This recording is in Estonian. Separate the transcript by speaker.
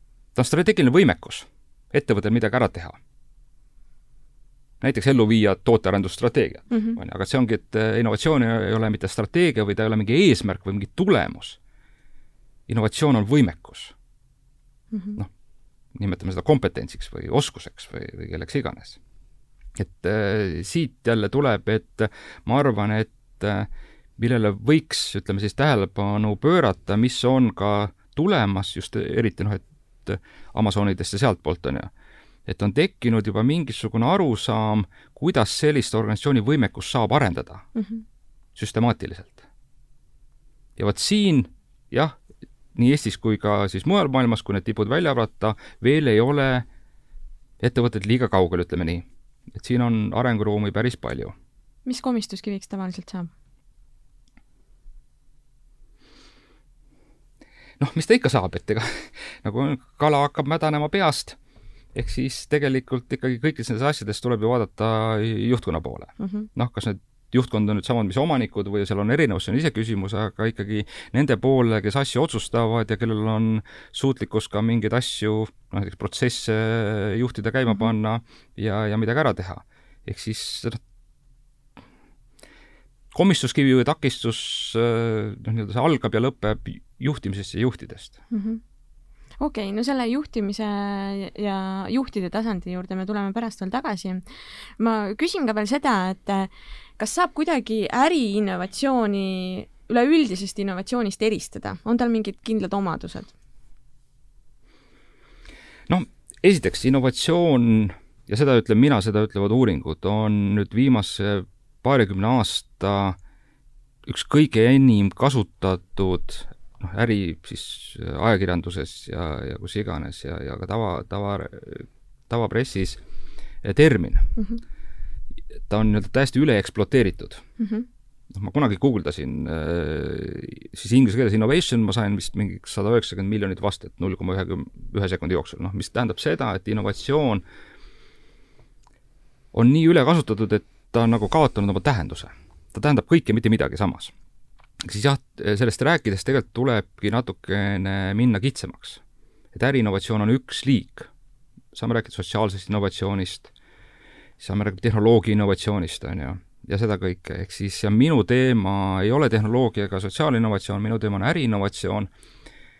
Speaker 1: ta on strateegiline võimekus ettevõttel midagi ära teha. näiteks ellu viia tootearendusstrateegia mm, -hmm. on ju, aga see ongi, et eh, innovatsioon ei ole mitte strateegia või ta ei ole mingi eesmärk või mingi tulemus. innovatsioon on võimekus mm -hmm.. noh, nimetame seda kompetentsiks või oskuseks või, või kelleks iganes. et äh, siit jälle tuleb, et ma arvan, et äh, millele võiks, ütleme siis, tähelepanu pöörata, mis on ka tulemas just eriti noh, et Amazonidest ja sealtpoolt, on ju, et on tekkinud juba mingisugune arusaam, kuidas sellist organisatsiooni võimekust saab arendada mm -hmm. süstemaatiliselt. ja vot siin jah, nii Eestis kui ka siis mujal maailmas, kui need tipud välja arvata, veel ei ole ettevõtted liiga kaugel, ütleme nii. et siin on arenguruumi päris palju.
Speaker 2: mis komistuskiviks tavaliselt saab?
Speaker 1: noh, mis ta ikka saab, et ega nagu kala hakkab mädanema peast, ehk siis tegelikult ikkagi kõikides nendes asjades tuleb ju vaadata juhtkonna poole mm -hmm.. noh, kas need juhtkond on nüüd samad, mis omanikud või seal on erinevus, see on iseküsimus, aga ikkagi nende poole, kes asju otsustavad ja kellel on suutlikkus ka mingeid asju, noh näiteks protsesse juhtida, käima mhm. panna ja, ja midagi ära teha. ehk siis noh, komistuskivi või takistus, noh, nii-öelda see algab ja lõpeb juhtimisest ja juhtidest mm. -hmm
Speaker 2: okei okay,, no selle juhtimise ja juhtide tasandi juurde me tuleme pärast veel tagasi. ma küsin ka veel seda, et kas saab kuidagi äriinnovatsiooni üleüldisest innovatsioonist eristada, on tal mingid kindlad omadused?
Speaker 1: noh, esiteks innovatsioon ja seda ütlen mina, seda ütlevad uuringud, on nüüd viimase paarikümne aasta üks kõige enim kasutatud noh, äri siis ajakirjanduses ja, ja kus iganes ja, ja ka tava, tava, tavapressis termin mm. -hmm ta on nii-öelda täiesti üle ekspluateeritud mm. -hmm noh, ma kunagi guugeldasin äh, siis inglise keeles innovation, ma sain vist mingi sada üheksakümmend miljonit vastet null koma ühe, ühe sekundi jooksul, noh, mis tähendab seda, et innovatsioon on nii üle kasutatud, et ta on nagu kaotanud oma tähenduse. ta tähendab kõike, mitte midagi samas. siis jah, sellest rääkides tegelikult tulebki natukene minna kitsamaks. et äriinnovatsioon on üks liik. saame rääkida sotsiaalsest innovatsioonist saame rääkida tehnoloogia innovatsioonist, on ju, ja seda kõike, ehk siis ja minu teema ei ole tehnoloogia ega sotsiaalinnovatsioon, minu teema on äriinnovatsioon.